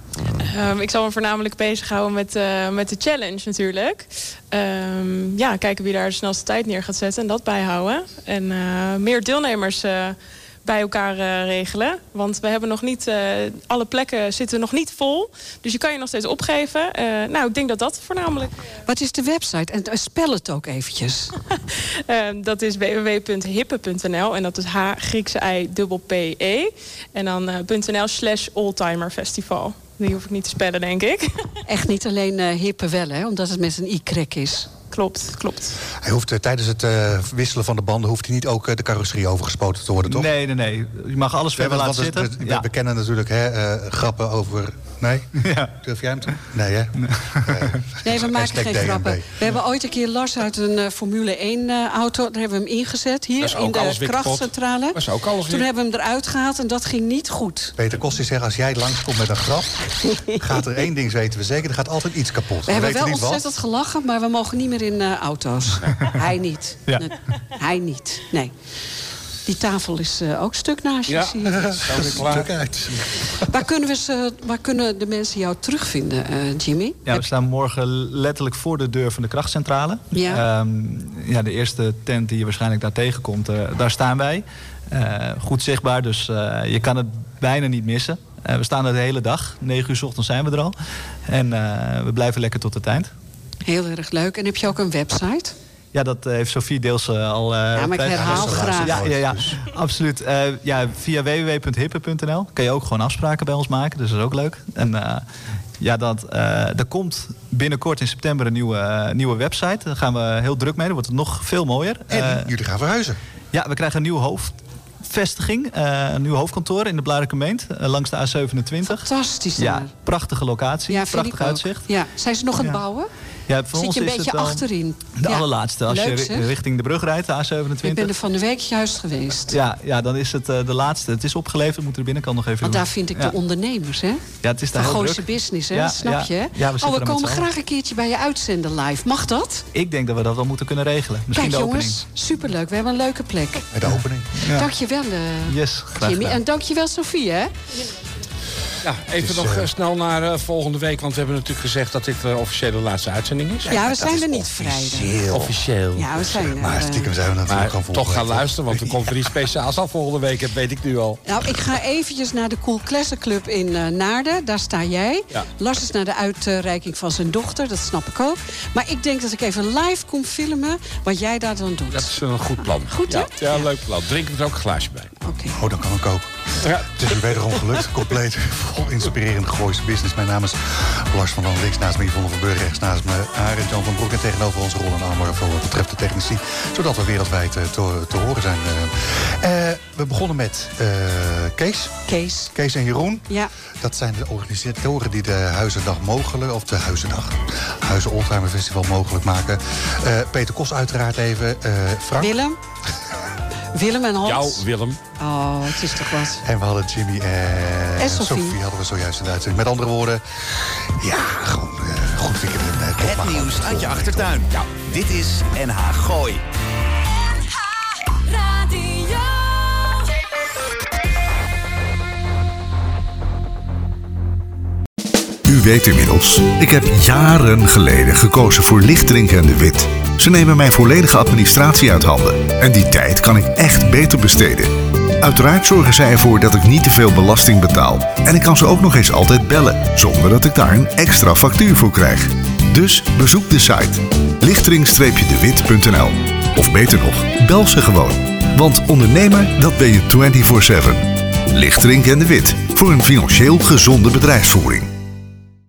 Ehm, ik zal me voornamelijk bezighouden met, eh, met de challenge natuurlijk. Ehm, ja, kijken wie daar de snelste tijd neer gaat zetten en dat bijhouden. En eh, meer deelnemers eh, bij elkaar eh, regelen. Want we hebben nog niet, eh, alle plekken zitten nog niet vol. Dus je kan je nog steeds opgeven. Eh, nou, ik denk dat dat voornamelijk... Wat is de website? En eh, spel het ook eventjes. Ehm, dat is www.hippe.nl en dat is H Griekse I dubbel P E. En dan eh, .nl slash Oldtimer Festival. Die hoef ik niet te spellen, denk ik. Echt niet alleen eh hippe wel, hè? Omdat het met een i-krek is. Klopt, klopt. Hij hoeft eh, tijdens het eh, wisselen van de banden hoeft hij niet ook eh, de carrosserie overgespoten te worden, toch? Nee, nee, nee. Je mag alles verder want- laten want het- zitten. We, we kennen natuurlijk hè, eh, grappen over. Nee? Durf jij hem te? Nee, hè? Eh, Nee, we maken Hashtag geen DNB. grappen. We hebben ooit een keer Lars uit een eh, Formule 1-auto... daar hebben we hem ingezet, Dat hier is in ook de alles weer kapot. krachtcentrale. Dat is ook alles Toen weer- hebben we hem eruit gehaald en dat ging niet goed. Peter Kosti zegt: als jij langskomt met een grap, gaat er één ding weten we zeker. Er gaat altijd iets kapot. We hebben weten wel niet wat. ontzettend gelachen, maar we mogen niet meer in eh, auto's. Hij niet. Ja. Nee, Hij niet, nee. Die tafel is eh, ook stuk naast je, zie je. uit. Waar kunnen, we ze, waar kunnen de mensen jou terugvinden, eh, Jimmy? Ja, we staan morgen letterlijk voor de deur van de krachtcentrale. Ja. Ehm, ja, de eerste tent die je waarschijnlijk daar tegenkomt, eh, daar staan wij. Eh, goed zichtbaar, dus eh, je kan het bijna niet missen. Eh, we staan er de hele dag. 9 uur 's ochtends zijn we er al. En eh, we blijven lekker tot het eind. Heel erg leuk. En heb je ook een website? Ja, dat eh, heeft Sofie deels eh, al... eh, Ja, maar ik prijs- herhaal graag. Dus- Ja, ja, ja absoluut. Eh, ja, via www.hippe.nl kan je ook gewoon afspraken bij ons maken. Dus dat is ook leuk. En eh, ja, dat, eh, er komt binnenkort in september een nieuwe, eh, nieuwe website. Daar gaan we heel druk mee. Dan wordt het nog veel mooier. Eh, En jullie gaan verhuizen. Ja, we krijgen een nieuw hoofdvestiging. eh, een nieuw hoofdkantoor in de Blarenkemeent. eh, langs de A27. Fantastisch Ja, daar. prachtige locatie. Ja, vind ik prachtig ook. uitzicht. Ja. Zijn ze nog aan het Ja. bouwen? Ja, voor Zit ons je een is het beetje wel achterin? De Ja. allerlaatste. Als Leuk, je zeg. ri- richting de brug rijdt, de A27. Ik ben er van de week juist geweest. Ja, ja, dan is het eh, de laatste. Het is opgeleverd, we moeten de binnenkant nog even Want doen. daar vind ik ja. de ondernemers, hè? Ja, het is daar Van heel Gooise druk. business, hè? Ja, dat snap ja. je, hè? Ja, we zitten oh, er we met komen z'n allen. graag een keertje bij je uitzenden live. Mag dat? Ik denk dat we dat wel moeten kunnen regelen. Misschien Kijk, de opening. jongens, superleuk. We hebben een leuke plek. Bij de opening. Ja. Dankjewel, eh Yes, graag Jimmy. gedaan. En dankjewel, Sofie, hè? Ja, even is, nog eh, eh, snel naar eh, volgende week. Want we hebben natuurlijk gezegd dat dit de officiële laatste uitzending is. Ja, we zijn er niet vrijdag. Officieel. Ja, we zijn er, Maar eh, stiekem zijn we natuurlijk maar gewoon volgende Toch gaan week, hoor. luisteren, want er komt weer iets speciaals af volgende week. Dat weet ik nu al. Nou, ik ga eventjes naar de Cool Classic Club in eh, Naarden. Daar sta jij. Ja. Lars is naar de uitreiking van zijn dochter. Dat snap ik ook. Maar ik denk dat ik even live kom filmen wat jij daar dan doet. Dat is een goed plan. Goed, hè? ja, ja, leuk plan. Drink er ook een glaasje bij. Oh, dat kan ik ook. Het is u wederom gelukt. Compleet vol inspirerend Gooise business. Mijn naam is Lars van Dan. Links naast me Yvonne van Burg. Rechts naast me Arend Jan van Broek. En tegenover ons Roland Amor voor wat betreft de technici. Zodat we wereldwijd eh, te, te horen zijn. Eh, eh, we begonnen met eh, Kees. Kees. Kees en Jeroen. Ja. Dat zijn de organisatoren die de Huizendag mogelijk... of de Huizendag, Huizen Oldtimer Festival mogelijk maken. Eh, Peter Kos uiteraard even. eh, Frank. Willem. Willem en Hans. Willem. Oh, het is toch wat. En we hadden Jimmy en, En Sophie. hadden we zojuist in de uitzending. Met andere woorden, ja, gewoon eh, Goed weekend. Het nieuws uit je achtertuin. Dit is NH Gooi. Radio. U weet inmiddels, ik heb jaren geleden gekozen voor Lichtdrink en de Wit. Ze nemen mijn volledige administratie uit handen en die tijd kan ik echt beter besteden. Uiteraard zorgen zij ervoor dat ik niet te veel belasting betaal. En ik kan ze ook nog eens altijd bellen, zonder dat ik daar een extra factuur voor krijg. Dus bezoek de site lichtering-dewit.nl Of beter nog, bel ze gewoon. Want ondernemer, dat ben je 24-7. Lichtering en de Wit, voor een financieel gezonde bedrijfsvoering.